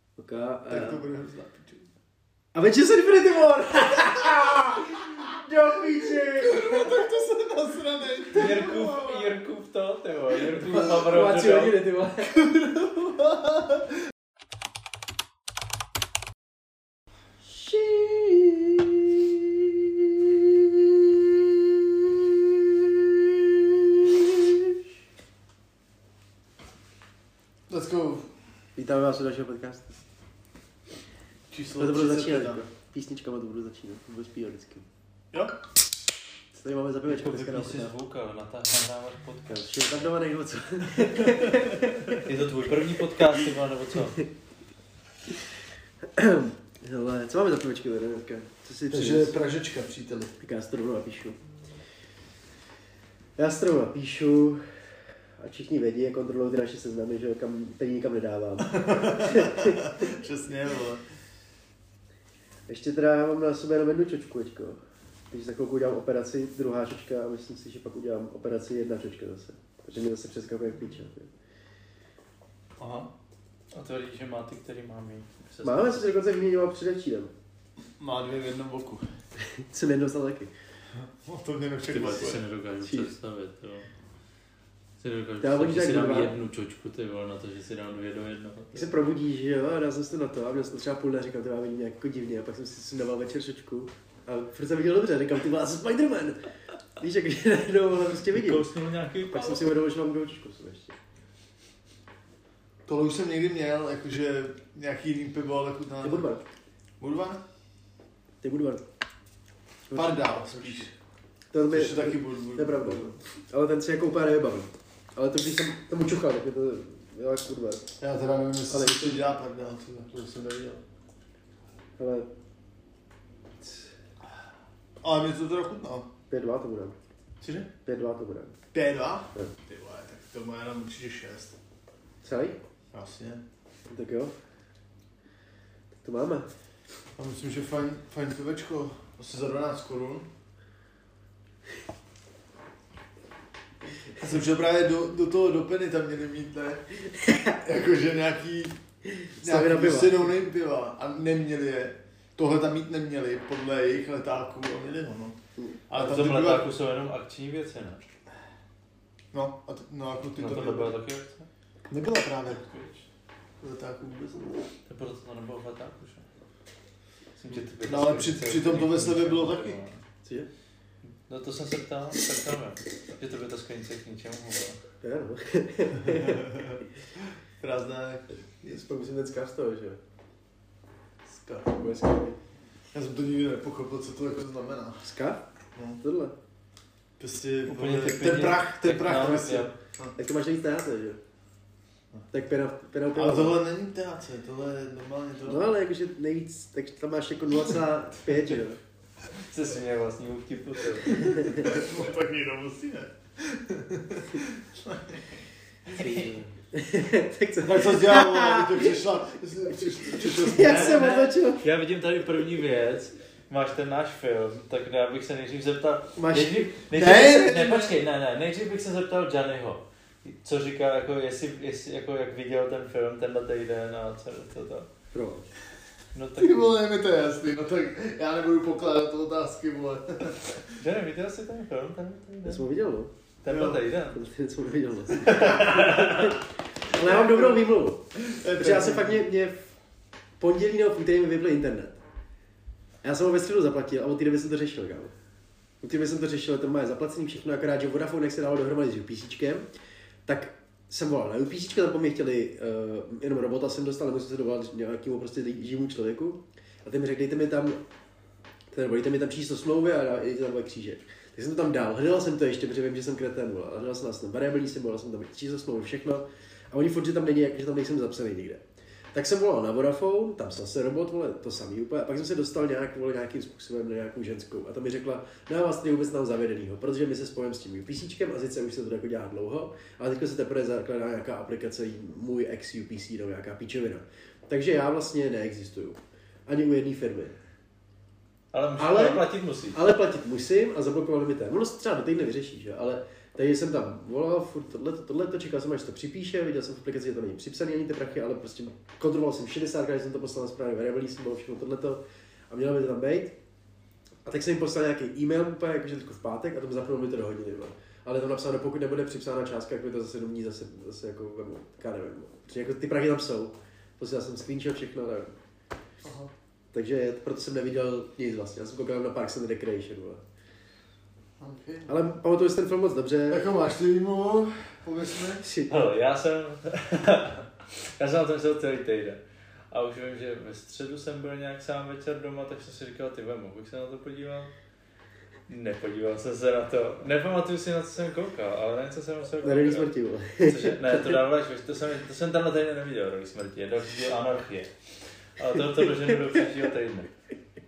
Ok. Tak to eh, bude hrozná piču. A večer se Infinity War! Do píči! tak to jsem nasranej. Jirku, Jirku v to, ty vole, Jirku v Domácí Lavrodu. hodiny, ty vole. Let's go. Vítáme vás u dalšího podcastu. Číslo No to budu začínat. 31. jako. Písničkama to budu začínat. To budu zpívat vždycky. Jo? Co tady máme za pivečko dneska no, na Jako Vypni si podcast? zvuk a natá- nahráváš podcast. Ještě tam doma nejdu, co? Je to tvůj první podcast, ty vole, nebo co? Hele, co máme za pivečky tady dneska? Co si Takže přines? pražečka, příteli. Tak já si to rovnou napíšu. Já si to rovnou napíšu. A všichni vědí, jak kontrolují ty naše seznamy, že jo, kam, který nikam nedávám. Přesně, vole. Ještě teda já mám na sobě jenom jednu čočku, teďko. Takže za chvilku udělám operaci druhá čočka a myslím si, že pak udělám operaci jedna čočka zase. Takže mě zase přeskakuje píče. Aha. A tvrdí, že má ty, který mám jí. Máme jsem si dokonce vyměňoval předevčírem. Má dvě v jednom oku. Jsem jednou dostal taky. No to mě Ty nečekalo. vole, si nedokážu Čí? představit, jo. Si nedokážu Já představit, bych že si tak dám dva. jednu čočku, ty vole, na to, že si dám dvě do jednoho. ty Když se vole. probudíš, že jo, a dal jsem si to na to a měl jsem to třeba půl dne, říkal, to já vidím nějak jako divně, a pak jsem si sundával večer čočku a furt jsem viděl dobře, říkám, ty vole, já jsem Spiderman. Víš, jak že najednou ale prostě vidím. Kousnul nějaký Pak jsem si uvědomil, že mám druhou čočku jsem ještě. Tohle už jsem někdy měl, jakože nějaký jiný pivo, ale chutná. Ty Budvar, Budvar? ty Budvar. Pardál spíš. To mi, Což je taky budvar. to je pravda. ale ten si jako úplně nevybavil. Ale to, když jsem tomu čuchal, tak je to jo, jak Budvar. Já teda nevím, jestli Ale- ale ještě dělá pardál, tyhle, to jsem neviděl. Ale Ale mě to teda chutná. 5-2 to bude. Cože? 5-2 to bude. T2? Jo. Ty vole, tak to má jenom určitě 6. Celý? Jasně. Tak jo. Tak to máme. A myslím, že fajn, fajn pivečko. Asi za 12 korun. Já jsem šel právě do, do toho do peny, tam měli mít, ne? Jakože nějaký... Stavy na Nějaký piva. prostě no piva. A neměli je. Tohle tam mít neměli, podle jejich letáků a měli ho, no. Ale Ale v tam tom ty piva... letáku jsou jenom akční věci, ne? No, a t- no jako ty Na to tohle byla nebyla. taky akce? Nebyla právě letáků vůbec. To proto to nebylo v letáku, že? Myslím, že ty No, ale při- při tom to ve slevě bylo taky. Cože? No to jsem se ptal, tak tam je. Že to by ta sklenice k ničemu byla. To je no. Krásná Pak musím ten skář z toho, že jo. jeska. Bude skvělý. Já jsem to nikdy nepochopil, co to jako znamená. Skář? No. Tohle. Prostě Úplně vole, ty ten pěně- prach, ten tak prach nám- prostě. já- Tak to máš nejít táta, že jo. Tak pěna, pěna úplně. Ale tohle není THC, tohle je normálně to. No ale jakože nejvíc, tak tam máš jako 0,5, že jo. Se směje vlastnímu vtipu. ty jo. no, tak někdo musí, ne? tak co? Tak co jsi dělal, vole, aby tě přišla, přišla, přišla Jak jsem označil? Já vidím tady první věc. Máš ten náš film, tak já bych se nejdřív zeptal... Máš- Nejdřív, Ne, nejdřív, ne, ne, ne, ne. počkej, ne, ne, nejdřív bych se zeptal Johnnyho. Co říká, jako, jestli, jestli, jako, jak viděl ten film tenhle týden a co to to. Pro. No tak, Ty vole, je mi to jasný, no tak já nebudu pokládat otázky, vole. Johnny, viděl jsi ten film tenhle týden? Já jsem ho viděl, no. Tenhle Jo. týden? Ten jsem ho neviděl, no. ale já mám dobrou výmluvu. Protože já jsem fakt mě, mě v pondělí nebo v úterý mi vypl internet. A Já jsem ho ve středu zaplatil a od té doby jsem to řešil, kámo. Od té doby jsem to řešil, to má zaplacení všechno, akorát, že Vodafone, jak se dalo dohromady s UPCčkem, tak jsem volal na UPC, tam po mě chtěli, uh, jenom robota jsem dostal, nebo jsem se dovolat nějakému prostě živému člověku. A ty mi řekli, dejte mi tam, ten, nebo dejte mi tam číslo smlouvy a dejte tam můj křížek. Tak jsem to tam dal, hledal jsem to ještě, protože vím, že jsem kretén, vole, ale hledal jsem tam variabilní symbol, dal jsem tam číslo smlouvy, všechno. A oni furt, že tam není, jak- že tam nejsem zapsaný nikde. Tak jsem volal na Vodafone, tam jsem se robot, vole, to samý úplně, a pak jsem se dostal nějak, vole, nějakým způsobem na nějakou ženskou a ta mi řekla, no já vás tady vůbec nám zavedenýho, protože my se spojíme s tím UPCčkem a sice už se to jako dělá dlouho, ale teď se teprve zakládá nějaká aplikace můj ex UPC nebo nějaká píčovina. Takže já vlastně neexistuju. Ani u jedné firmy. Ale, Ale- ale platit musí. Ale platit musím a zablokovali mi to. Ono se třeba do týdne vyřeší, že? jo, ale Takže jsem tam volal, furt tohle, tohle, to čekal jsem, až to připíše, viděl jsem v aplikaci, že to není připsaný ani ty prachy, ale prostě kontroloval jsem 60, když jsem to poslal na správný variable, jsem bylo všechno tohleto a mělo by to tam být. A tak jsem jim poslal nějaký e-mail úplně, jakože teď v pátek a tam zapnul mi to do hodiny. Vole. Ale je tam napsáno, pokud nebude připsána částka, jako je to za 7 dní zase, zase jako vemu, tak já nevím. vole. Protože jako ty prachy tam jsou. Posílal jsem screenshot všechno, nevím. Aha. Takže proto jsem neviděl nic vlastně, já jsem koukal jenom na Parks and Recreation, vole. Okay. Ale pamatuju si ten film moc dobře. Jako máš ty výmluvu, pověz mi. Shit. Hele, No, já jsem, já jsem na to myslel celý týden. A už vím, že ve středu jsem byl nějak sám večer doma, tak jsem si říkal, ty vole, mohl bych se na to podívat? Nepodíval jsem se na to. Nepamatuju si, na co jsem koukal, ale na něco jsem musel Na Rally smrti, vole. Cože, ne, to dávno až, to jsem, to jsem tenhle týden neviděl, Rally smrti, je to díl anarchie. Ale to to doženu do příštího týdne.